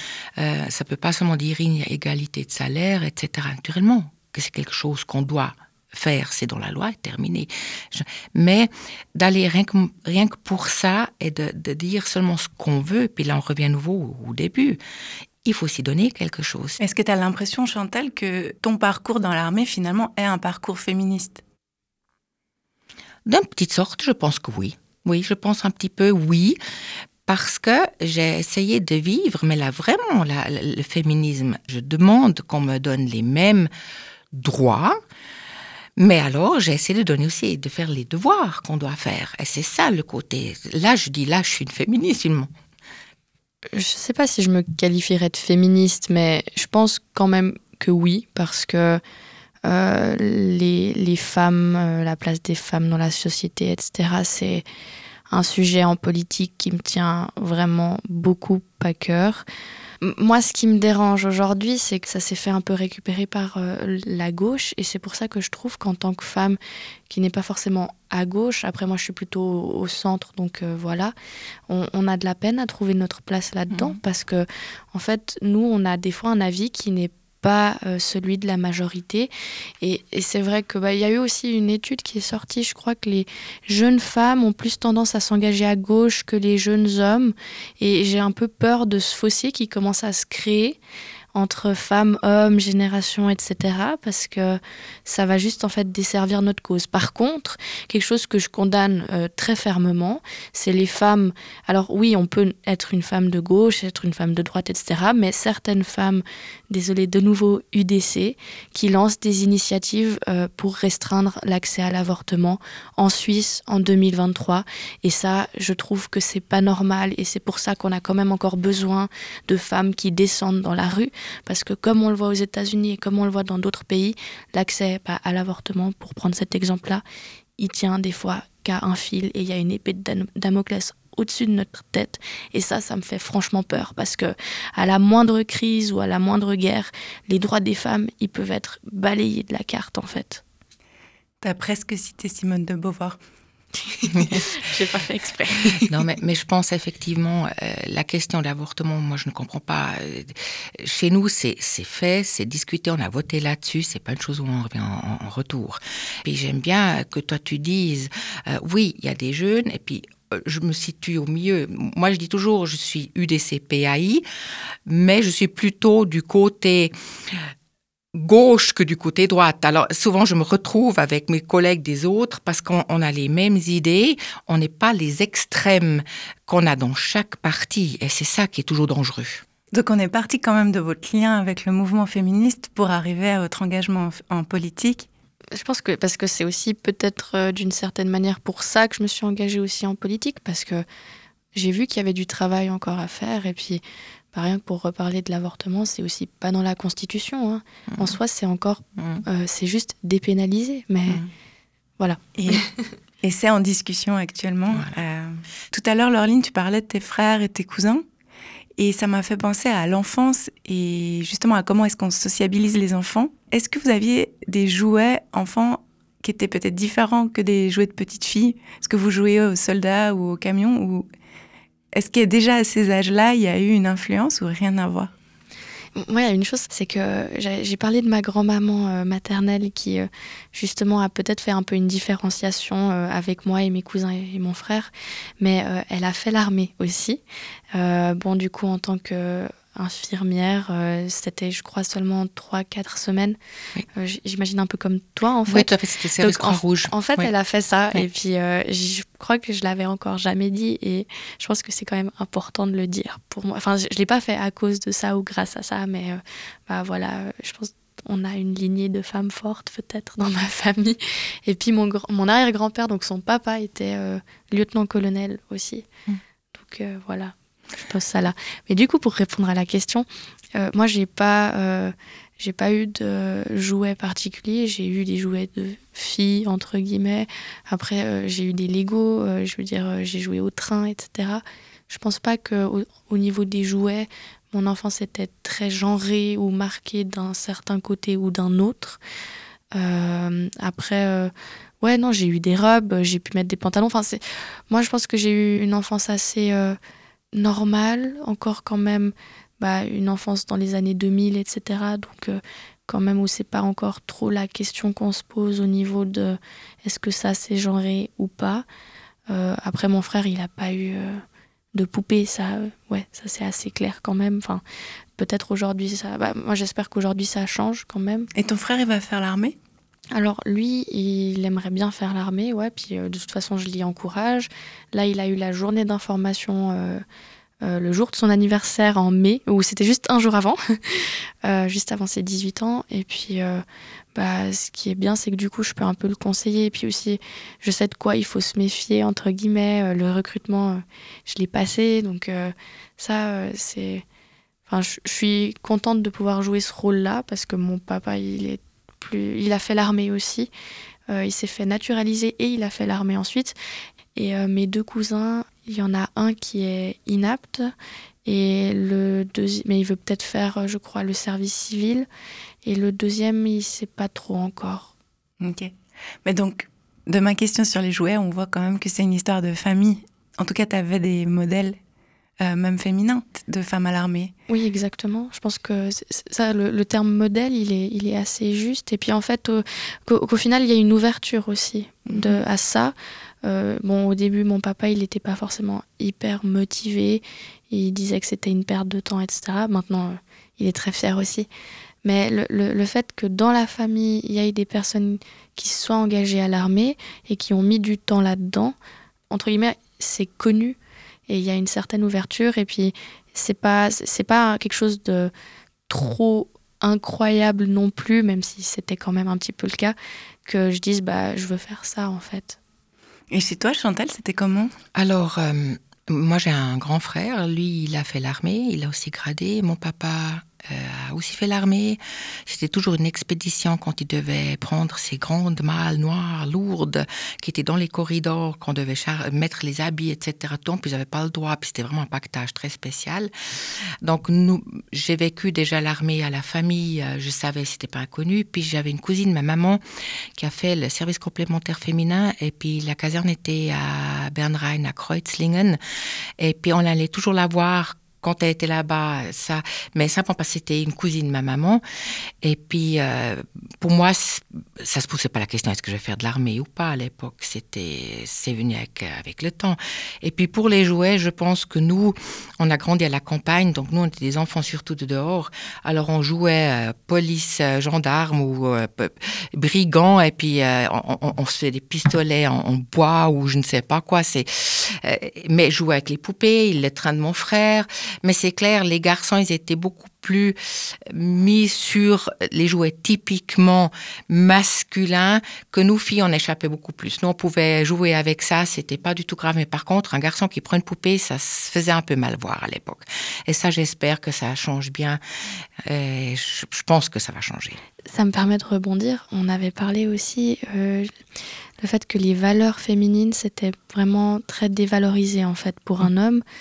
Euh, ça peut pas seulement dire égalité de salaire, etc. Naturellement, que c'est quelque chose qu'on doit faire, c'est dans la loi, terminé. mais d'aller rien que, rien que pour ça et de, dire seulement ce qu'on veut, puis là on revient nouveau au, début, il faut s'y donner quelque chose. Est-ce que tu as l'impression, Chantal, que ton parcours dans l'armée finalement est un parcours féministe? D'une petite sorte, je pense que oui. Oui, je pense un petit peu oui, parce que j'ai essayé de vivre, mais là vraiment, le féminisme, je demande qu'on me donne les mêmes droit. Mais alors, j'ai essayé de donner aussi, de faire les devoirs qu'on doit faire. Et c'est ça le côté. Là, je dis, là, je suis une féministe. Je ne sais pas si je me qualifierais de féministe, mais je pense quand même que oui, parce que euh, les, les, femmes, euh, la place des femmes dans la société, etc., c'est un sujet en politique qui me tient vraiment beaucoup à cœur. Moi, ce qui me dérange aujourd'hui, c'est que ça s'est fait un peu récupérer par euh, la gauche. Et c'est pour ça que je trouve qu'en tant que femme qui n'est pas forcément à gauche, après moi je suis plutôt au, centre, donc euh, voilà, on, a de la peine à trouver notre place là-dedans. Mmh. Parce que, en fait, nous, on a des fois un avis qui n'est pas euh, celui de la majorité. Et, c'est vrai qu'il bah, y a eu aussi une étude qui est sortie, je crois que les jeunes femmes ont plus tendance à s'engager à gauche que les jeunes hommes. Et j'ai un peu peur de ce fossé qui commence à se créer entre femmes, hommes, générations, etc. Parce que ça va juste en fait desservir notre cause. Par contre, quelque chose que je condamne euh, très fermement, c'est les femmes. Alors oui, on peut être une femme de gauche, être une femme de droite, etc. Mais certaines femmes, désolé de nouveau UDC, qui lancent des initiatives euh, pour restreindre l'accès à l'avortement en Suisse en 2023. Et ça, je trouve que c'est pas normal. Et c'est pour ça qu'on a quand même encore besoin de femmes qui descendent dans la rue Parce que comme on le voit aux États-Unis et comme on le voit dans d'autres pays, l'accès bah, à l'avortement, pour prendre cet exemple-là, il tient des fois qu'à un fil et il y a une épée de Damoclès au-dessus de notre tête. Et ça, ça me fait franchement peur parce que à la moindre crise ou à la moindre guerre, les droits des femmes, ils peuvent être balayés de la carte en fait. T'as presque cité Simone de Beauvoir. J'ai pas fait exprès. non, mais, mais je pense effectivement, euh, la question de l'avortement, moi je ne comprends pas. Euh, chez nous, c'est fait, c'est discuté, on a voté là-dessus, c'est pas une chose où on revient en, retour. Puis j'aime bien que toi tu dises, euh, oui, il y a des jeunes, et puis je me situe au milieu. Moi, je dis toujours, je suis UDC-PAI, mais je suis plutôt du côté gauche que du côté droite. Alors souvent je me retrouve avec mes collègues des autres parce qu'on a les mêmes idées, on n'est pas les extrêmes qu'on a dans chaque parti et c'est ça qui est toujours dangereux. Donc on est parti quand même de votre lien avec le mouvement féministe pour arriver à votre engagement en politique. Je pense que parce que c'est aussi peut-être euh, d'une certaine manière pour ça que je me suis engagée aussi en politique parce que j'ai vu qu'il y avait du travail encore à faire et puis pas rien que pour reparler de l'avortement, c'est aussi pas dans la Constitution. Hein. En mmh. soi, c'est encore, mmh. euh, c'est juste dépénalisé. Mais mmh. voilà. Et, et c'est en discussion actuellement. Euh, tout à l'heure, Laureline, tu parlais de tes frères et tes cousins. Et ça m'a fait penser à l'enfance et justement à comment est-ce qu'on sociabilise les enfants. Est-ce que vous aviez des jouets enfants qui étaient peut-être différents que des jouets de petites filles? Est-ce que vous jouiez aux soldats ou au camion ou est-ce que déjà à ces âges-là, il y a eu une influence ou rien à voir? Moi, il y a une chose, c'est que j'ai parlé de ma grand-maman euh, maternelle qui, euh, justement, a peut-être fait un peu une différenciation euh, avec moi et mes cousins et, mon frère, mais elle a fait l'armée aussi. bon, du coup, en tant que infirmière. Euh, c'était, je crois, seulement 3-4 semaines. Euh, j'imagine un peu comme toi, en fait. Oui, tout à fait, c'était service Croix-Rouge. En, fait, elle a fait ça. Et puis, euh, je crois que je l'avais encore jamais dit. Et je pense que c'est quand même important de le dire pour moi. Enfin, je ne l'ai pas fait à cause de ça ou grâce à ça, mais bah, voilà, je pense on a une lignée de femmes fortes peut-être dans ma famille. Et puis mon, mon arrière-grand-père, donc son papa, était lieutenant-colonel aussi. Mm. Donc voilà, je pose ça là. Mais du coup, pour répondre à la question, euh, moi, j'ai pas, euh, j'ai pas eu de jouets particuliers. J'ai eu des jouets de filles entre guillemets. Après, euh, j'ai eu des Lego. je veux dire, j'ai joué au train, etc. Je pense pas que au, niveau des jouets, mon enfance était très genrée ou marquée d'un certain côté ou d'un autre. après. Ouais, non, j'ai eu des robes, j'ai pu mettre des pantalons. Enfin, c'est... Moi, je pense que j'ai eu une enfance assez normal, encore quand même bah, une enfance dans les années 2000, etc. Donc euh, quand même où c'est pas encore trop la question qu'on se pose au niveau de est-ce que ça c'est genré ou pas. Euh, après mon frère il a pas eu euh, de poupée, ça ouais ça c'est assez clair quand même. Enfin peut-être aujourd'hui ça, bah, moi j'espère qu'aujourd'hui ça change quand même. Et ton frère il va faire l'armée? Alors lui, il aimerait bien faire l'armée, ouais, puis euh, de toute façon je l'y encourage. Là, il a eu la journée d'information euh, euh, le jour de son anniversaire en mai, ou c'était juste un jour avant, juste avant ses 18 ans. Et puis, bah, ce qui est bien, c'est que du coup, je peux un peu le conseiller. Et puis aussi, je sais de quoi il faut se méfier, entre guillemets. le recrutement, je l'ai passé, donc ça, c'est... Enfin, je suis contente de pouvoir jouer ce rôle-là parce que mon papa, il est il a fait l'armée aussi. Euh, il s'est fait naturaliser et il a fait l'armée ensuite. Et euh, mes deux cousins, il y en a un qui est inapte et le deuxième, mais il veut peut-être faire, je crois, le service civil. Et le deuxième, il sait pas trop encore. Ok. Mais donc, de ma question sur les jouets, on voit quand même que c'est une histoire de famille. En tout cas, tu avais des modèles euh, même féminin, de femmes à l'armée. Oui, exactement. Je pense que ça, le, terme modèle, il est, il est assez juste. Et puis en fait, qu'au final, il y a une ouverture aussi de, mhm. à ça. Euh, bon, au début, mon papa, il n'était pas forcément hyper motivé. Il disait que c'était une perte de temps, etc. Maintenant, euh, il est très fier aussi. Mais le, le, fait que dans la famille, il y ait des personnes qui soient engagées à l'armée et qui ont mis du temps là-dedans, entre guillemets, c'est connu et il y a une certaine ouverture. Et puis c'est pas c'est pas quelque chose de trop incroyable non plus même si c'était quand même un petit peu le cas que je dise bah je veux faire ça en fait. Et chez toi Chantal, c'était comment? Alors euh, moi j'ai un grand frère, lui il a fait l'armée, il a aussi gradé, mon papa a aussi fait l'armée. C'était toujours une expédition quand il devait prendre ces grandes malles noires, lourdes, qui étaient dans les corridors, qu'on devait mettre les habits, etc. Donc, puis ils n'avaient pas le droit, puis c'était vraiment un pactage très spécial. Donc, nous, j'ai vécu déjà l'armée à la famille, euh, je savais, c'était pas inconnu. Puis j'avais une cousine, ma maman, qui a fait le service complémentaire féminin, et puis la caserne était à Bernrhein, à Kreuzlingen. Et puis on allait toujours la voir quand elle était là-bas, ça, mais simplement parce que c'était une cousine de ma maman. Et puis, euh, pour moi, ça se posait pas la question est-ce que je vais faire de l'armée ou pas à l'époque? C'était, c'est venu avec, avec le temps. Et puis pour les jouets, je pense que nous, on a grandi à la campagne, donc nous, on était des enfants surtout de dehors. Alors on jouait euh, police, euh, gendarme ou brigand, et puis on, se faisait des pistolets en, bois ou je ne sais pas quoi. C'est, mais jouer avec les poupées, le train de mon frère. Mais c'est clair, les garçons, ils étaient beaucoup plus mis sur les jouets typiquement masculins que nous filles on échappait beaucoup plus. Nous on pouvait jouer avec ça, c'était pas du tout grave. Mais par contre, un garçon qui prend une poupée, ça se faisait un peu mal voir à l'époque. Et ça, j'espère que ça change bien. Et je, pense que ça va changer. Ça me permet de rebondir. On avait parlé aussi euh, le fait que les valeurs féminines c'était vraiment très dévalorisé en fait pour un homme.